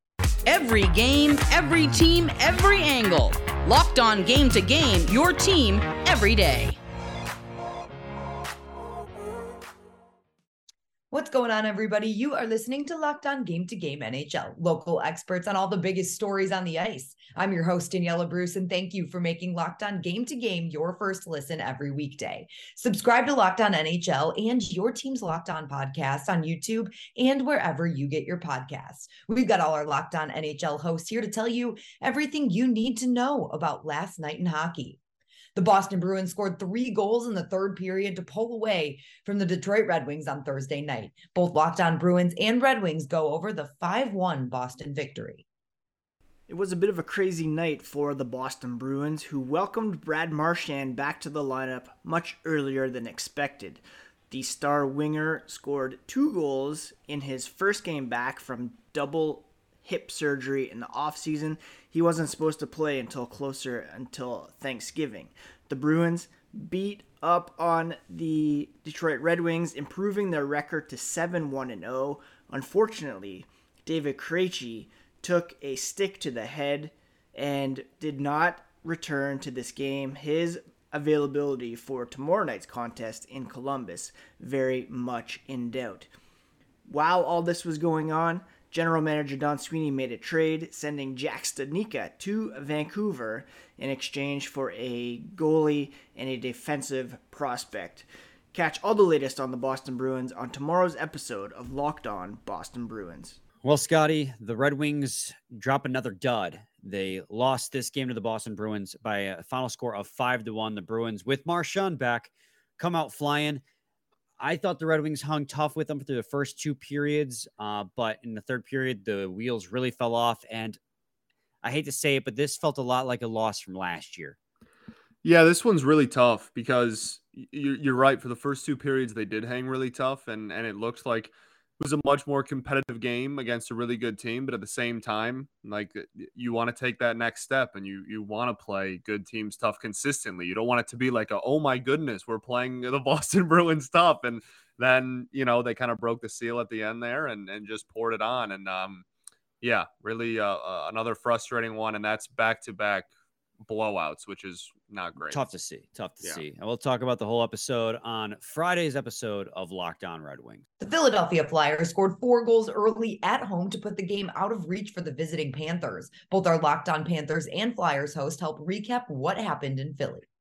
Every game, every team, every angle. Locked On Game to Game, your team every day. What's going on, everybody? You are listening to Locked On Game to Game NHL, local experts on all the biggest stories on the ice. I'm your host, Daniela Bruce, and thank you for making Locked On Game to Game your first listen every weekday. Subscribe to Locked On NHL and your team's Locked On podcast on YouTube and wherever you get your podcasts. We've got all our Locked On NHL hosts here to tell you everything you need to know about last night in hockey. The Boston Bruins scored three goals in the third period to pull away from the Detroit Red Wings on Thursday night. Both Locked On Bruins and Red Wings go over the 5 1 Boston victory. It was a bit of a crazy night for the Boston Bruins, who welcomed Brad Marchand back to the lineup much earlier than expected. The star winger scored two goals in his first game back from double hip surgery in the offseason. He wasn't supposed to play until closer until Thanksgiving. The Bruins beat up on the Detroit Red Wings, improving their record to 7 1 0. Unfortunately, David Krejci took a stick to the head and did not return to this game. His availability for tomorrow night's contest in Columbus very much in doubt. While all this was going on, General Manager Don Sweeney made a trade, sending Jack Studnicka to Vancouver in exchange for a goalie and a defensive prospect. Catch all the latest on the Boston Bruins on tomorrow's episode of Locked On Boston Bruins. Well, Scotty, the Red Wings drop another dud. They lost this game to the Boston Bruins by a final score of five to one. The Bruins, with Marchand back, come out flying. I thought the Red Wings hung tough with them through the first two periods, uh, but in the third period, the wheels really fell off. And I hate to say it, but this felt a lot like a loss from last year. Yeah, this one's really tough because you're right. For the first two periods, they did hang really tough, and and it looks like was a much more competitive game against a really good team, but at the same time, like you want to take that next step and you you want to play good teams tough consistently. You don't want it to be like a oh my goodness, we're playing the Boston Bruins tough and then, you know, they kind of broke the seal at the end there and and just poured it on and um yeah, really uh, uh, another frustrating one and that's back to back blowouts, which is not great. Tough to see. Tough to yeah. see. And we'll talk about the whole episode on Friday's episode of Locked On Red Wings. The Philadelphia Flyers scored four goals early at home to put the game out of reach for the visiting Panthers. Both our Locked On Panthers and Flyers host help recap what happened in Philly.